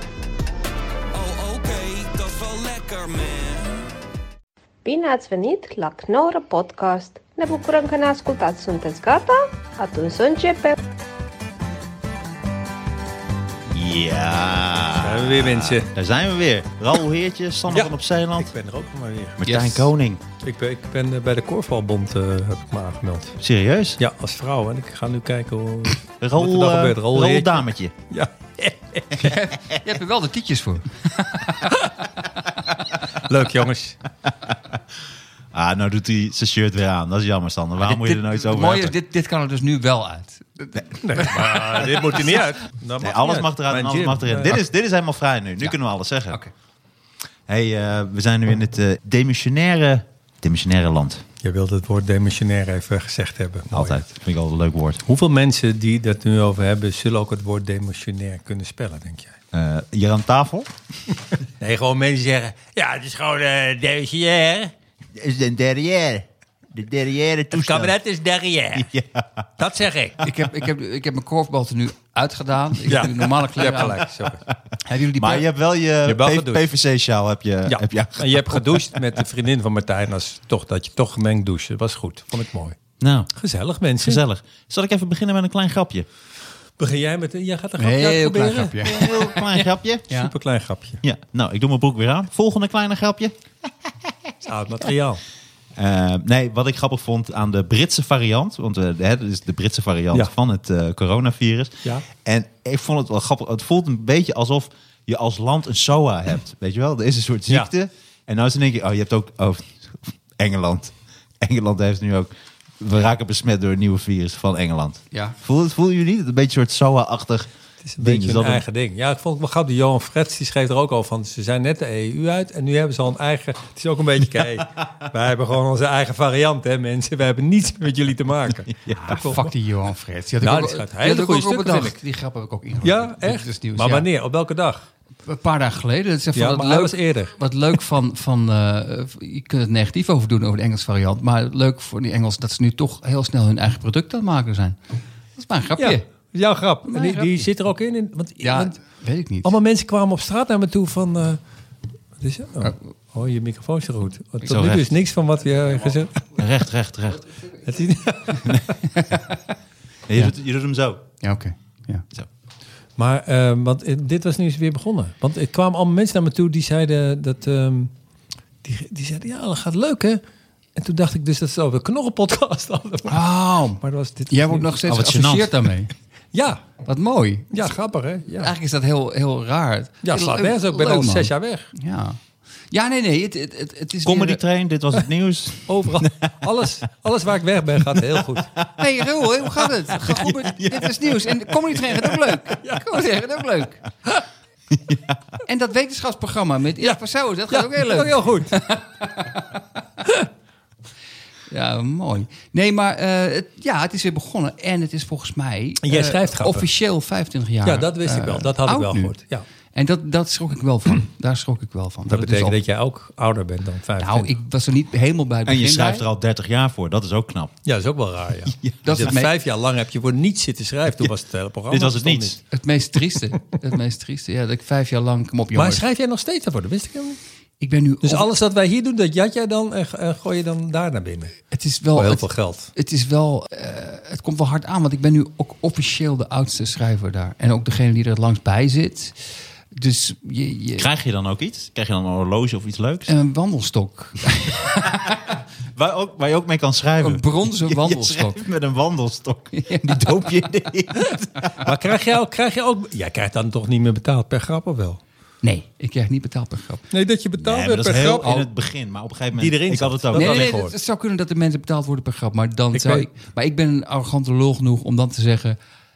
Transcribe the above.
Oh oké, dat is wel lekker man. Bine ați venit la Knorr Podcast! Ne bucurăm că ne ascultați! Sunteți gata? Atunci să începem! Ja, Daar hebben we weer mensen. daar zijn we weer. Raoul Heertje, Sander Ja. van op Zeeland, Ik ben er ook maar weer. Martijn Yes. Koning. Ik ben, ik ben eh, bij de Korfbalbond eh, heb ik me aangemeld. Serieus? Ja, als vrouw. En ik ga nu kijken hoe... Raoul, Wat er eh, dan gebeurt, Raoul Raoul Heertje. Dametje. Ja, Je hebt er wel de tietjes voor. leuk jongens. Ah, nou doet hij zijn shirt weer aan. Dat is jammer, Sander. Waarom moet je er Dit- nooit dit- over het mooie hebben? is, dit, dit kan er dus nu wel uit. Nee, maar dit moet er niet uit. Dat mag Nee, niet alles uit. mag eruit en Mijn alles gym. mag erin. Ja. Dit is, dit is helemaal vrij nu. Nu kunnen we alles zeggen. Oké. Hey, eh, we zijn nu in het eh, demissionaire, demissionaire land. Je wilt het woord demissionair even gezegd hebben. Mooi. Altijd. Vind ik altijd een leuk woord. Hoeveel mensen die dat nu over hebben, zullen ook het woord demissionair kunnen spellen, denk jij? Eh, hier aan tafel. Nee, gewoon mensen zeggen, ja, het is gewoon eh demissionair. Is de derrière. De derrière Het kabinet is derrière. Dat zeg ik. Ik heb, ik, heb, ik heb mijn korfbal er nu uitgedaan. Ik Ja. heb nu normale Je hebt kleren aan. gelijk, sorry. Hebben jullie die Maar per- je hebt wel je, hebt wel P- gedoucht. PVC-sjaal heb je, Ja. heb je en je hebt gedoucht met de vriendin van Martijn. Als toch, dat je toch gemengd douchen. Dat was goed. Vond ik mooi. Nou, Gezellig, mensen. gezellig. Zal ik even beginnen met een klein grapje? Begin jij met... Jij gaat een grapje Heel uitproberen? klein grapje. Een heel klein grapje. Ja. Superklein grapje. Ja, nou, ik doe mijn broek weer aan. Volgende kleine grapje. Het is oud materiaal. Eh, nee, wat ik grappig vond aan de Britse variant. Want eh, hè, dat is de Britse variant Ja. van het eh, coronavirus. Ja. En ik vond het wel grappig. Het voelt een beetje alsof je als land een SOA hebt. Weet je wel? Er is een soort Ja. ziekte. En nou is dan denk je, oh, je hebt ook oh, Engeland. Engeland heeft nu ook... We raken besmet door een nieuwe virus van Engeland. Ja. Voel, voelen jullie niet? Het Een beetje een soort SOA-achtig Het is een beetje Dus een dat een- eigen ding. Ja, ik vond het wel grappig. Die Johan Frets die schreef er ook al van. Ze zijn net de EU uit en nu hebben ze al een eigen... Het is ook een beetje... Kijk, wij hebben gewoon onze eigen variant, hè mensen. Wij hebben niets met jullie te maken. Ah, fuck die Johan Frits. Die had Nou, ik ook- die schrijft die had hele ik goede ook op stukken, bedacht. vind ik. Die grap heb ik ook ingegooid. Ja, Dit is dus echt? nieuws, Maar ja. wanneer? Op welke dag? Een paar dagen geleden. Dat is van Ja, het maar leuk, hij was eerder. Wat leuk van... van eh, je kunt het negatief over doen over de Engelse variant. Maar leuk voor die Engels dat ze nu toch heel snel hun eigen product aan het maken zijn. Dat is maar een Ja, grapje. dat Ja, is jouw grap. En Mijn die, die grapje. zit er ook in. in want, want weet ik niet. Allemaal mensen kwamen op straat naar me toe van... eh, wat is het? Oh, oh, je microfoon is er goed. Want Zo Tot nu toe recht. is niks van wat je eh, gezegd Recht, recht, recht. Het is- Je, doet, je doet hem zo. Ja, oké. Ja. Zo. Maar eh, want, eh, dit was nu eens weer begonnen. Want er kwamen allemaal mensen naar me toe die zeiden dat... ehm, die, die zeiden, ja, dat gaat leuk, hè? En toen dacht ik dus dat ze over de knorrenpodcast hadden. Oh, Maar dat was dit... jij wordt nog steeds Oh, wat geassocieerd gênant. daarmee. Ja, Wat mooi. ja, grappig, hè? Ja, Eigenlijk is dat heel, heel raar. ja slaat nergens ook. Ik ben Leuk, al man. zes jaar weg. Ja, ja nee, nee. Het, het, het, het is Comedy weer- train, dit was het nieuws. Overal. Alles, alles waar ik weg ben gaat heel goed. Hey Roel, hoe gaat het? Gaat goed met- Dit is nieuws. En Comedy Train gaat ook leuk. Comedy Train gaat ook leuk. En dat wetenschapsprogramma met Erik Passauers, dat gaat ook heel Ook leuk. heel goed. Ja, mooi. Nee, maar eh, het, ja, het is weer begonnen. En het is volgens mij En jij eh, schrijft grappen. officieel 25 jaar Ja, dat wist ik eh, wel. Dat had ik oud wel nu. gehoord. Ja. En dat, dat schrok ik wel van. Daar schrok ik wel van. Dat het betekent dus dat jij ook ouder bent dan 25. al- Nou, ik was er niet helemaal bij het En je begin schrijft bij. er al 30 jaar voor. Dat is ook knap. Ja, dat is ook wel raar, ja. Dat dat is het me- vijf jaar lang heb je voor niets zitten schrijven. Toen was het hele programma. Dit was het bestond niets. Het meest trieste. Het meest trieste. Ja, dat ik vijf jaar lang... Kom op, Maar jongens. schrijf jij nog steeds daarvoor? Dat wist ik helemaal niet. ik ben nu... Dus op- alles wat wij hier doen, dat jat jij dan en, en gooi je dan daar naar binnen. Het is wel... Voor heel het, veel geld. Het is wel... eh, het komt wel hard aan. Want ik ben nu ook officieel de oudste schrijver daar. En ook degene die er het langst bij zit. Dus je... je Krijg je dan ook iets? Krijg je dan een horloge of iets leuks? een wandelstok. Waar, ook, waar je ook mee kan schrijven. Een bronzen Je wandelstok. schrijft met een wandelstok. Die doop je in de inkt. Maar krijg jij ook... Krijg jij, ook jij krijgt dan toch niet meer betaald per grap of wel? Nee, ik krijg niet betaald per grap. Nee, dat je betaald Nee, maar wordt dat is per heel grap. in het begin. Maar op een gegeven moment... Die erin ik had zat. het ook. Nee, nee, dat nee, gehoord. het zou kunnen dat de mensen betaald worden per grap. Maar, dan Ik zou weet- ik, maar ik ben een arrogante lul genoeg om dan te zeggen...